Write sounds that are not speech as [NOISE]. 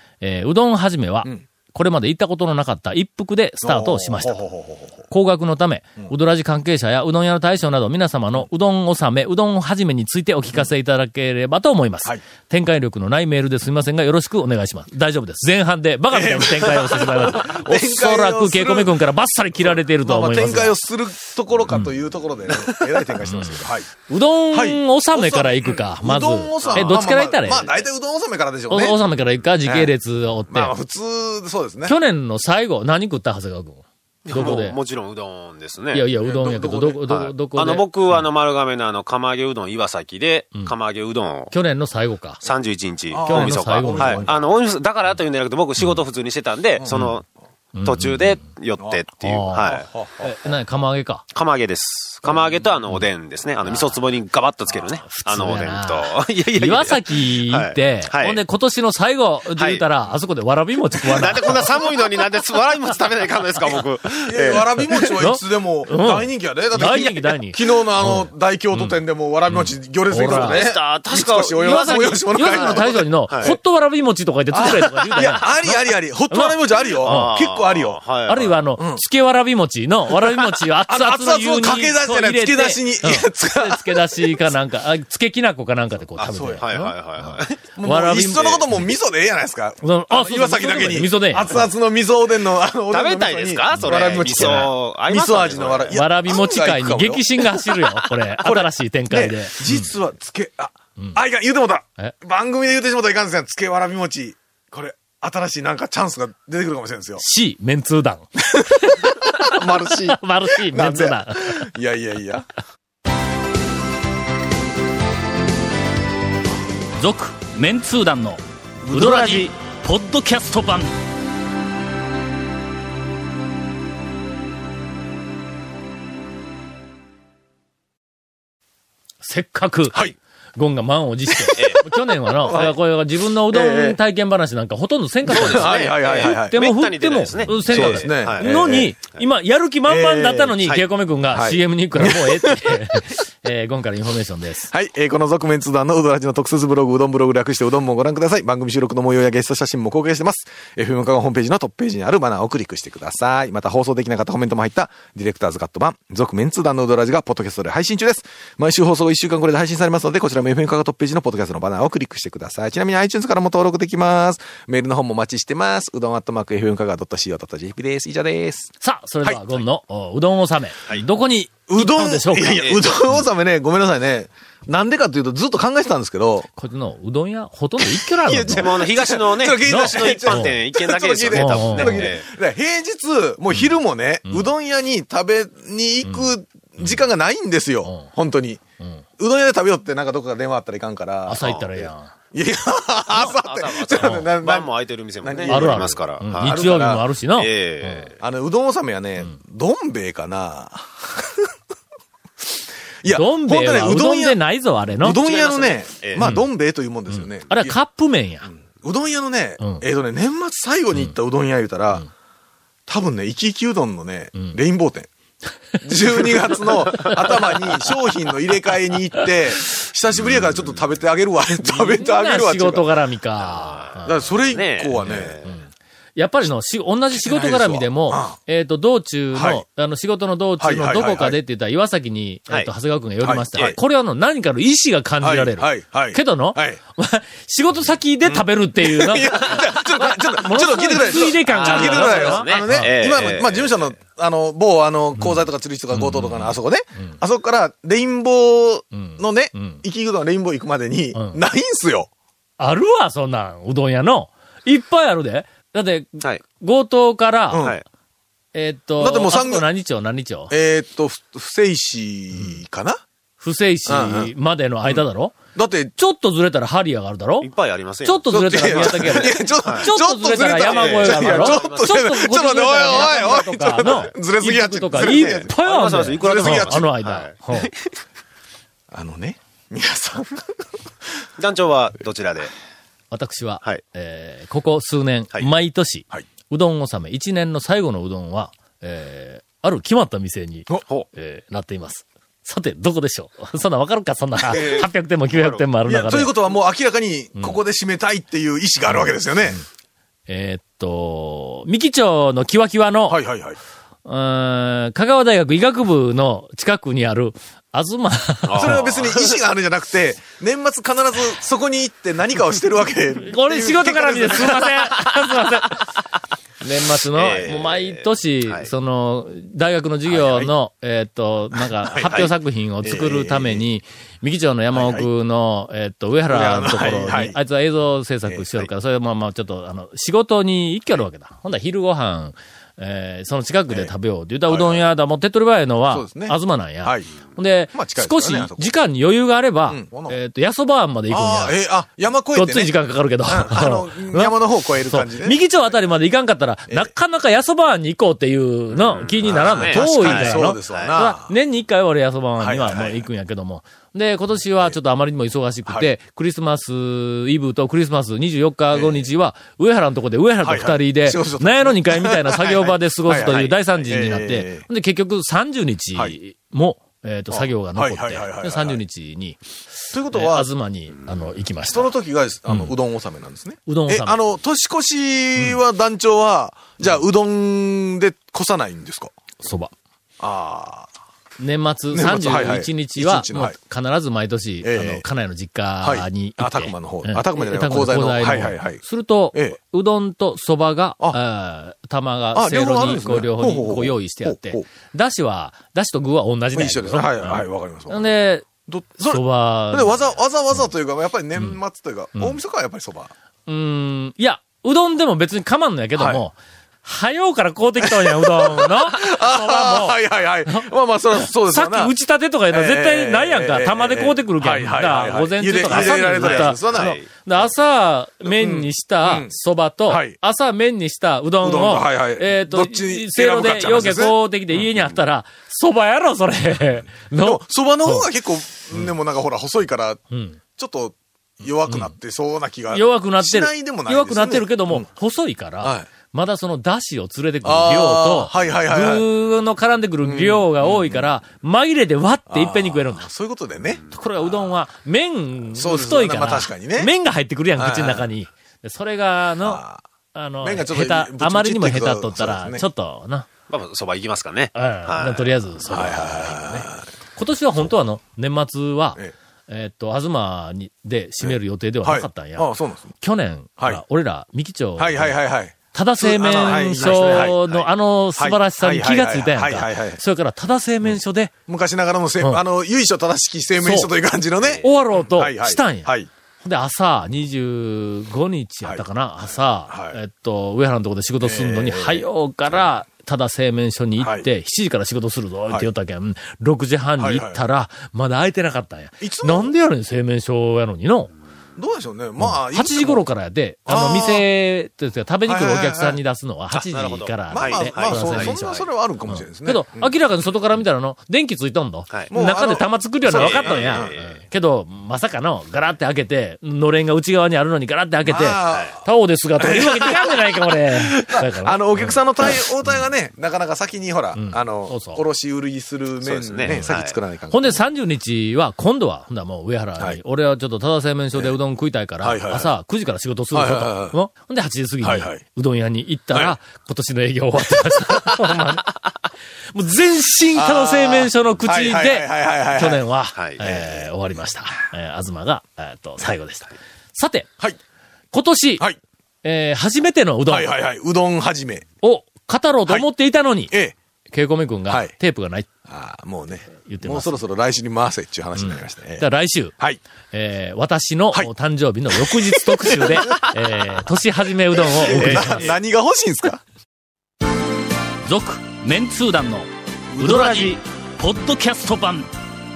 えーうどんはじめは、これまで行ったことのなかった一服でスタートをしました。高額のため、うどらじ関係者やうどん屋の大将など皆様のうどん納め、うどんはじめについてお聞かせいただければと思います。はい展開力のないメールですみませんがよろしくお願いします。大丈夫です。前半でバカみたいな展開をしてしまい [LAUGHS] ました。おそらくケイコメ君からバッサリ切られているとまはあまあ思いま展すが。開をするところかというところでね、えらい展開してますけど。はい。うどはんい納めから行くか、まずうどん納。めえ、どっちから行ったらいいまあまあまあ、大体うどん納めからでしょうね。お納めから行くか、時系列を追って。まあまあ、普通、そうですね。去年の最後、何食った長谷川君。どこもでうもちろんうどんですね。いやいや、うどんやけど、どこ、どはこ、いどこあでの、僕はあの、丸亀のあの、釜揚げうどん岩崎で、釜揚げうどんを。去年の最後か。 31日、あー今大晦日。日の最後のはい。あの、大晦日、だからというんじゃなくて、僕仕事普通にしてたんで、その、途中で寄ってっていう。うんはい。え、なに、釜揚げか。釜揚げです。釜揚げとあの、おでんですね。あの、味噌壺にガバッとつけるね。あの、おでんと。 [LAUGHS] いやいやいや。岩崎行って、はいはいほんで今年の最後で言うたら、あそこでわらび餅食わなないん。でこんな寒いのになんで [LAUGHS] 笑い餅食べないかんのですか、僕。いやわらび餅はいつ [LAUGHS] でも大人気やね。だって、大人気大人気昨日のあの、大京都店でもわらび餅行列できたねうんほら。確か三 [LAUGHS] 越お岩山崎、お岩崎の山下の会大将にの、ホットわらび餅とか言って作れとか言うた [LAUGHS] やいやん、。ありありあり。ホットわらび餅あるよ。結構はあるよ。はい。あるいは、あの、漬けわらび餅の、わらび餅を熱 [LAUGHS] あの々の熱湯に々をかけ出しこうじゃない入れて漬け出しにうんいやつが漬け出しかなんか、あ漬けきなこかなんかでこう食べて。そうやはいはいはいはい。もう、いっそのこともう味噌でええやないですか。うんあのそうそう岩崎だけに。味噌で熱々の味噌おでんの、あの、おでん食の味噌にべたいですかそれ。わらび味餅じゃない噌、合い味ます噌かね味のわらこいれやわらび餅界案外にいくかもよ激震が走るよ、こ [LAUGHS] れ。新しい展開でね。実は、つけ、あ、あ、いかん、言うてもうたえ。。番組で言うてしもうたらいかんですね。つけわらび餅。これ、新しいなんかチャンスが出てくるかもしれんですよ C、メンツー [LAUGHS] 団。マル [LAUGHS] シー。マル C、メンツー団。 [LAUGHS] いやいやいや。続、メンツー団の、ウドラジ、ポッドキャスト版。せっかく、はい。ゴンが満を持 [LAUGHS] して、去年はな、これは自分のうどん体験話なんかほとんどせんかったんですよ。はいはいはいはいは振いっ。てもめっ振たっにて出も、うないんですねせんかそったうでですすね。はいのええ、に、今、やる気満々だったのに、ええケイコメ君がはい CM に行くからもうええって、 [LAUGHS] えー、ゴンからインフォメーションです。はい、えーこの続面通談のうどらじの特設ブログ、うどんブログ略してうどんもご覧ください。番組収録の模様やゲスト写真も公開してます。FM カガホームページのトップページにあるバナーをクリックしてください。また放送できなかったコメントも入った、ディレクターズカット版、続面通談のうどらじがポッドキャストで配信中です。毎週放送が1週間これで配信されますので、こちらも FM カガトップページのポッドキャストのバナーをクリックしてください。ちなみに iTunes からも登録できます。メールの方もお待ちしてます。うどんアットマーク FM カガ .co.jp です。以上です。さあ、それではゴンの、おうどん納め、どこに行うっどたん、んでしょうかいやいや、うどん納めね、ごめんなさいね。なんでかというとずっと考えてたんですけど、こっちのうどん屋、ほとんど一挙なのいやでもあの、東のね、ちょっと聞いて東の一般店、一軒だけですよね、ちょっと多聞いてちょ分っと聞いてね。だから平日、もう昼もね、うどん屋に食べに行く時間がないんですよ。うん本当に、うどん屋で食べようってなんかどこか電話あったらいかんから。朝行ったらええやん。 [LAUGHS] いやいや、朝って朝も、ちょっと待ってなな晩も空いてる店もね、何あるありる。ますから。うんはい日曜日もあるしな。ええ。あの、うどん納めはね、どん兵衛 [LAUGHS] かな。いや、どん兵衛は本う当どんね、うどん屋、でないぞ、あれの。うどん屋のね、ええまあ、どん兵衛というもんですよね。あれはカップ麺や。うどん屋のね、うんえっ、とね、年末最後に行ったうどん屋言うたら、多分ね、いきいきうどんのね、レインボ [LAUGHS] ー店。12月の頭に商品の入れ替えに行って、久しぶりやからちょっと食べてあげるわ、食べてあげるわってみんいなう仕事か。絡みか。だからそれ以降はね、やっぱりの、し、同じ仕事絡みでもしてないですわ、えっ、と、道中の、はいあの、仕事の道中のどこかでって言ったら、岩崎に、えっ、はいと、長谷川くんが寄りました。はいはいこれはの、何かの意思が感じられる。はいはいはいけどの、はい仕事先で食べるっていう、なんいや、か、ちょっと、ちょっと、ちょっと聞いてくれ。ついで感ちょっがあると聞いてくださいよ。そうですねあのね、ええ今の、ええまあ、事務所の、あの、某、あの、講座とか釣り師とか強盗とかのあそこね、あそこから、レインボーのねうん、行き行くのレインボー行くまでに、うん [LAUGHS] ないんすよ。あるわ、そんなん、うどん屋の。いっぱいあるで。だって、はい。強盗から、うんはい。えっ、と、だってもうあそ産こ業何町何町えーっと、ふ不正市かな不正市うんまでの間だろ、だって、ちょっとずれたらハリアがあるだろいっぱいありますよ。ちょっとずれたいやら宮崎やろいやちょっとちょっとずれたら山越えだいやろちょっとずれたら、ちょっと待って、おいおいおい、ちょっと待ってずれすぎやっちとか、ずれいすぎやっぱいあるありますありますいくらでもあるあの間は。ほうあのね、皆さん、団長はどちらで私ははい、えーここ数年は、い毎年はい、うどん納め、一年の最後のうどんは、えーある決まった店に、ほう。えーなっています。さて、どこでしょう [LAUGHS] そんなんわかるかそんな、800点も900点もあるいや中とでいう。ことはもう明らかに、ここで締めたいっていう意思があるわけですよね。えーっと、三木町のキワキワの、はいはいはい。うーん香川大学医学部の近くにある、東、それは別に意思があるんじゃなく [LAUGHS] て、年末必ずそこに行って何かをしてるわけ。これ仕事絡みです。すいません。すいません。 [LAUGHS] 年末の、えーもう毎年、はいその、大学の授業の、えーっと、なんか、発表作品を作るために、三木町の山奥の、えーっと、上原のところに、上原のはいはいあいつは映像制作しよるから、それまあまあ、ちょっと、あの、仕事に行きよるわけだ。ほんだら昼ご飯、えーその近くで食べようって言ったらうどん屋だ。もう手っ取り早いのは、そうですね東なんや。はいほんで、まあ近いで少すしからねあそこ時間に余裕があれば、うんほなえーっと、やそば庵まで行くんやあ。あ、えーあ、山越ごえっつてい時ね。間かかるけど。あ [LAUGHS] の、山の方越える感じそうね。右町あたりまで行かんかったら、なかなかやそばに行こうっていうの、気にならんの。うん遠いん確だかによそなうですわだからな。年に一回は俺やそばにはいははいもはうい行くんやけども。で、今年はちょっとあまりにも忙しくて、クリスマスイブとクリスマス24日後日は、上原のとこで上原と二人はいはでいそうそう、納屋の2階みたいな作業場で過ごすとはいういはい大惨事になっえてえ、で、結局30は日も、えっ、と、作業が残って、はいはいはいはいはでい30日に、ということえは、ー東に、あの、行きましたそ。の時が、あの、うどん納めなんですね。うどん納めえ、あの、年越しは団長は、じゃあ、うどんで越さないんですかそば。あ年末年末はいはい31日は一、日のもう必ず毎年、ええあの、家内の実家に行はいあって。宅間の方ええあ宅間じゃないええ宅高座の高座はいはいはいするとええ、うどんと蕎麦が、ああー玉が、あせい両方ろあるんに、ですこねう、両方ほうほうほにうこう用意してあってほうほ、だしは、だしと具は同じあ、で。一緒ですね。はい、はい、わかります。わかりまで、すどそ蕎れ麦。で、わざ、わざわざというか、やっぱり年末というか、大晦日はやっぱりそば。うーん、いや、うどんでも別にかまんのやけどはも、早うから買うてきたんや、うど [LAUGHS] んの。そばも。はいはいはい。まあまあ、それはそうですさよっね。き打ち立てとかいうのは絶対ないやんえか。えええ玉で凍ってくるけはいん。だはいかはいらはい午前中とか茹で朝に茹でられ打たっやつた。ですわなそうだ朝、麺にしたうんそばとはい、朝麺にしたうどんうどんをとはいはい、えっどとっち、にせいろ選ぶかっでちゃよう話けですね凍ってきて家にあったら、そばや [LAUGHS] ろ、それ。でのも、。そばの方が結構、でもなんかほら、細いから、ちんょっと弱くなってそうな気が。弱くなってるしないでもないですね。弱くなってるけども、うん細いから、はいまだその出汁を連れてくる量と、あーはいはいはいはい具の絡んでくる量が多いから、紛れで割っていっぺんに食えるんだあー。そういうことでね。ところがうどんは麺そうです太いから、まあ確かにね麺が入ってくるやん、はい口の中に。でそれが、の、ああの、麺下がちょっと手、あまりにも下手取ったそうら、ですねちょっとな、まあ、そば行きますかね。うんはいとりあえず、それは今年は本当はあの、年末はえ、えーっと、東に、で締める予定ではなかったんや。はいああ、そうなんですね。去年、はい俺ら、三木町、はいはいはいはい。ただ製麺所のあの素晴らしさに気がついたやんはいはいはいはいはいはいかは。いそれから、ただ製麺所で昔ながらのせ、うんあの、由緒正しき生命書という感じのね。終わろうとはいはいしたんや。はい。ほんで、朝、25日やったかな、朝、はいえっと、上原のところで仕事するのに、早うから、ただ製麺所に行って、は7時から仕事するぞって言ったけん、6時半に行ったら、まだ空いてなかったんやい。つもなんでやねん、製麺所やのにの。どうでしょうね。まあ、 8時頃からやで、あの、あー店、というか食べに来るおはいはい客はいさんに出すのは8なるほ時どからまあまあで、まあ、ただそ製う麺そ所んはな、それはあるかもしれないですね。けど、うん明らかに外から見たらの、電気ついとんの、はいもう中であの玉作るようなの分かっとんやそうえええええ。けど、まさかの、ガラって開けて、のれんが内側にあるのにガラって開けて、あタオですが、とか言うわけ違うんじゃないか、 [LAUGHS] 俺。だからあの、お客さんの対応対がね、なかなか先にほら、んあそうのそう、おろし売りするそうで面すねね、は先い作らない感じ。ほんで30日は、今度は、ほんだらもう上原に、はい俺はちょっとただ製麺所でうどん食いたいから、はいはいはい朝9時から仕事するぞと。はいはいはいほんで8時過はぎいにはい、うどん屋に行ったら、は今年の営業終わってました。 [LAUGHS] ほんまに。もう全身ただ製麺所の口で、あーはいはいはいはいはい去年は、はいえー終わりました。えー、東が、えーっと、最後でした。さて、はい。今年、はい。えー初めてのうどんはいはいはい。うどんはじめ。を語ろうと思っていたのに、ええ。ケイコメ君はがいテープがない。ああ、もうね言っ。てますもうそろそろ来週に回せっていう話になりましたね。えだえから来週、はい。えー私のはい誕生日の翌日特集 [LAUGHS] で、えー年始めうどんをお送りしまな何が欲しいんですかす。続、メンツー団のウドラジ、ポッドキャスト版。